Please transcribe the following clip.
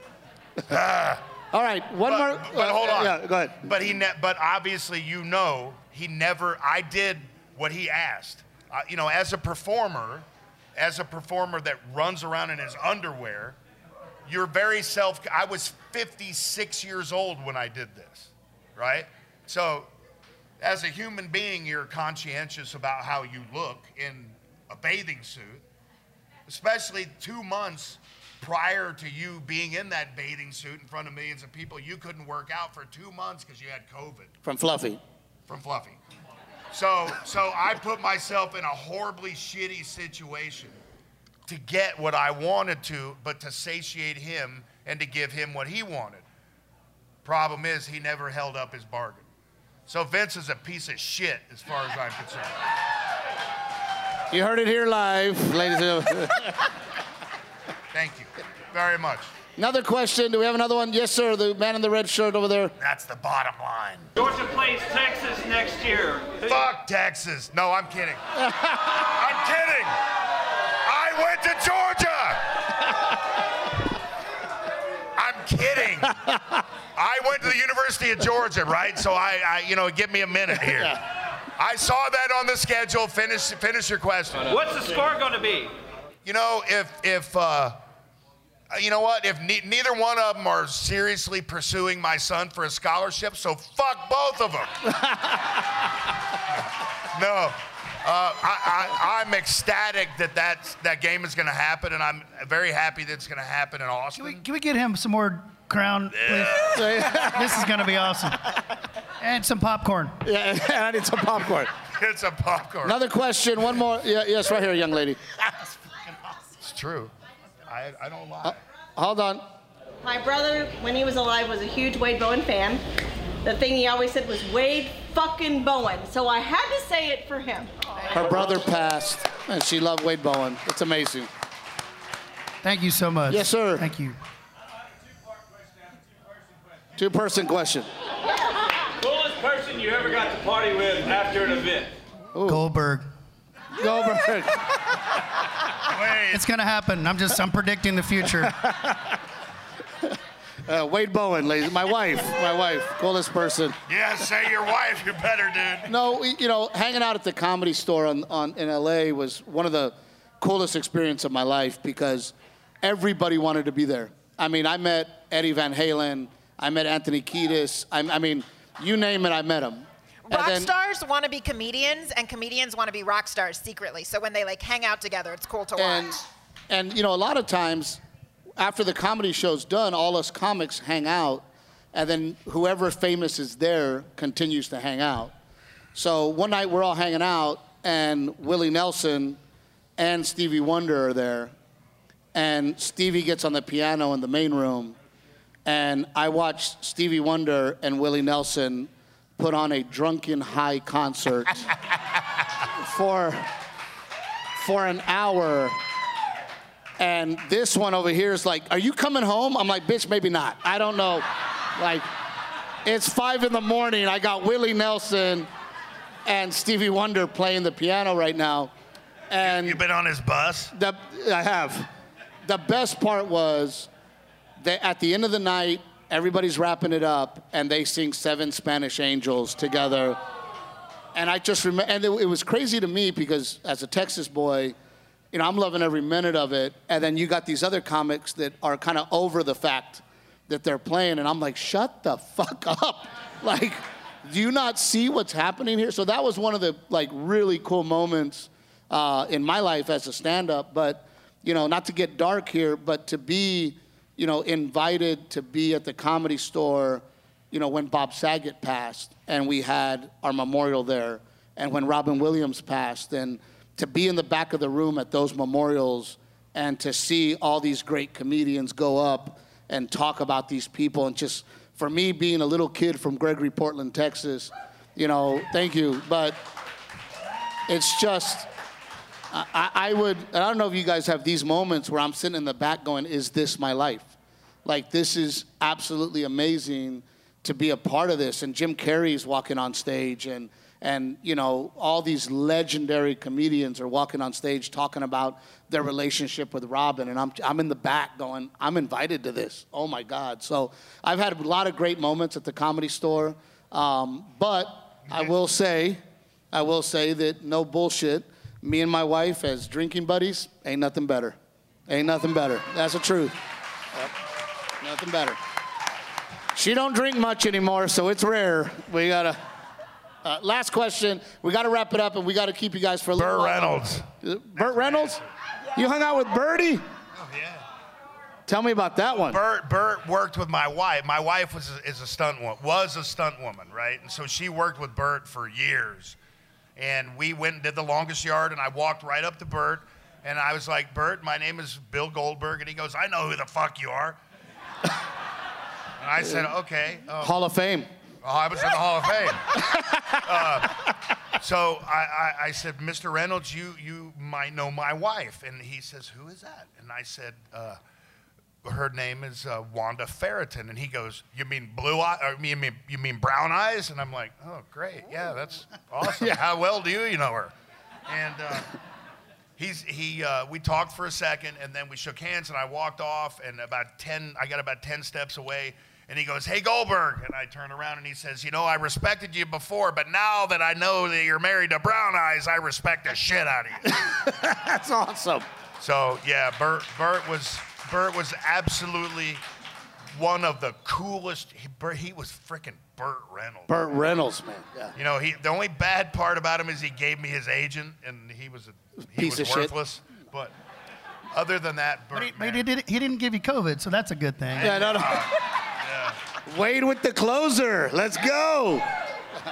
All right, one But, more. but uh, hold on. Yeah, go ahead. But he, ne- but obviously, you know, he never. I did what he asked. Uh, you know, as a performer, as a performer that runs around in his underwear, you're very self. I was 56 years old when I did this, right? So, as a human being, you're conscientious about how you look in a bathing suit, especially two months prior to you being in that bathing suit in front of millions of people. You couldn't work out for two months because you had COVID From Fluffy. from Fluffy. So, so I put myself in a horribly shitty situation to get what I wanted to, but to satiate him and to give him what he wanted. Problem is, he never held up his bargain. So Vince is a piece of shit as far as I'm concerned. You heard it here live, ladies and gentlemen. Thank you very much. another question. Do we have another one? Yes, sir. The man in the red shirt over there. That's the bottom line. Georgia plays Texas next year. Fuck Texas. No, I'm kidding. I'm kidding. I went to Georgia. I'm kidding. I went to the University of Georgia, right? So I, I you know, give me a minute here. I saw that on the schedule. Finish, finish your question. What's the score going to be? You know, if if uh, you know what, if ne- neither one of them are seriously pursuing my son for a scholarship, so fuck both of them. no, uh, I, I, I'm ecstatic that that that game is going to happen, and I'm very happy that it's going to happen in Can Austin. we, can we get him some more crown, please? this is going to be awesome. And some popcorn. Yeah, I need some popcorn. It's a popcorn. Another question. One more. Yeah, yes, right here, young lady. That's fucking awesome. It's true. I, I don't lie. Hold on. My brother, when he was alive, was a huge Wade Bowen fan. The thing he always said was Wade fucking Bowen. So I had to say it for him. Her brother passed, and she loved Wade Bowen. It's amazing. Thank you so much. Yes, sir. Thank you. Two-person question. Coolest person you ever got to party with after an event? Goldberg. Goldberg. Wait, It's going to happen. I'm just, I'm predicting the future. Uh, Wade Bowen, ladies. My wife. My wife. Coolest person. yeah, say your wife. You better, dude. No, you know, hanging out at the comedy store on, on, in LA was one of the coolest experiences of my life because everybody wanted to be there. I mean, I met Eddie Van Halen, I met Anthony Kiedis. I, I mean, you name it, I met him. And Rock then- stars want to be comedians, and comedians want to be rock stars secretly. So when they like hang out together, it's cool to watch. and and you know a lot of times after the comedy show's done all us comics hang out and then whoever famous is there continues to hang out. So one night we're all hanging out and willie nelson and stevie wonder are there and stevie gets on the piano in the main room and i watch stevie wonder and willie nelson put on a drunken high concert for for an hour and this one over here is like, Are you coming home? I'm like, Bitch, maybe not. I don't know. Like, it's five in the morning. I got Willie Nelson and Stevie Wonder playing the piano right now. And you've been on his bus? the, I have. The best part was that at the end of the night, everybody's wrapping it up and they sing Seven Spanish Angels together. and I just remember, and it, it was crazy to me because as a Texas boy, you know, I'm loving every minute of it. And then you got these other comics that are kind of over the fact that they're playing, and I'm like, shut the fuck up. Like, do you not see what's happening here? So that was one of the like really cool moments uh, in my life as a stand-up. But you know, not to get dark here, but to be, you know, invited to be at the comedy store, you know, when Bob Saget passed, and we had our memorial there, and when Robin Williams passed, and to be in the back of the room at those memorials, and to see all these great comedians go up and talk about these people, and just for me being a little kid from Gregory, Portland, Texas, you know, thank you, but it's just. I, I would, I don't know if you guys have these moments where I'm sitting in the back going, is this my life? Like, this is absolutely amazing to be a part of this. And Jim Carrey's walking on stage, and, and you know, all these legendary comedians are walking on stage talking about their relationship with Robin. And I'm, I'm in the back going, I'm invited to this. Oh my God. So I've had a lot of great moments at the comedy store. Um, but I will say, I will say that no bullshit me and my wife as drinking buddies ain't nothing better. Ain't nothing better. That's the truth. Yep. Nothing better. She don't drink much anymore, so it's rare. We gotta. Uh, last question. We gotta wrap it up, and we gotta keep you guys for a little. Burt. Reynolds. Uh, Burt Reynolds. You hung out with Birdie. Oh yeah. Tell me about that one. Burt Burt worked with my wife. My wife was a, is a stunt woman, was a stunt woman, right? And so she worked with Burt for years. And we went and did the longest yard, and I walked right up to Burt, and I was like, Burt, my name is Bill Goldberg, and he goes, I know who the fuck you are. and I said, okay. um, Hall of Fame. Oh, I was in the Hall of Fame. uh, so I, I, I said, Mr. Reynolds, you, you might know my wife. And he says, Who is that? And I said, uh, Her name is uh, Wanda Ferraton. And he goes, You mean blue eyes? Or you mean, you mean brown eyes? And I'm like, Oh, great. Yeah, that's awesome. yeah. How well do you, you know her? And uh, he's, he, uh, we talked for a second and then we shook hands and I walked off. And about 10, I got about 10 steps away. And he goes, Hey, Goldberg. And I turn around and he says, You know, I respected you before, but now that I know that you're married to Brown Eyes, I respect the shit out of you. That's awesome. so, yeah, Burt, Burt, was, Burt was absolutely one of the coolest. He, Burt, he was freaking Burt Reynolds. Burt Reynolds, man. Yeah. You know, he, the only bad part about him is he gave me his agent, and he was, a, he Piece was of shit. worthless. But other than that, Burt, But he, but he, did, he didn't give you COVID, so that's a good thing. Yeah, no, no. Uh, Wade with the closer. Let's go.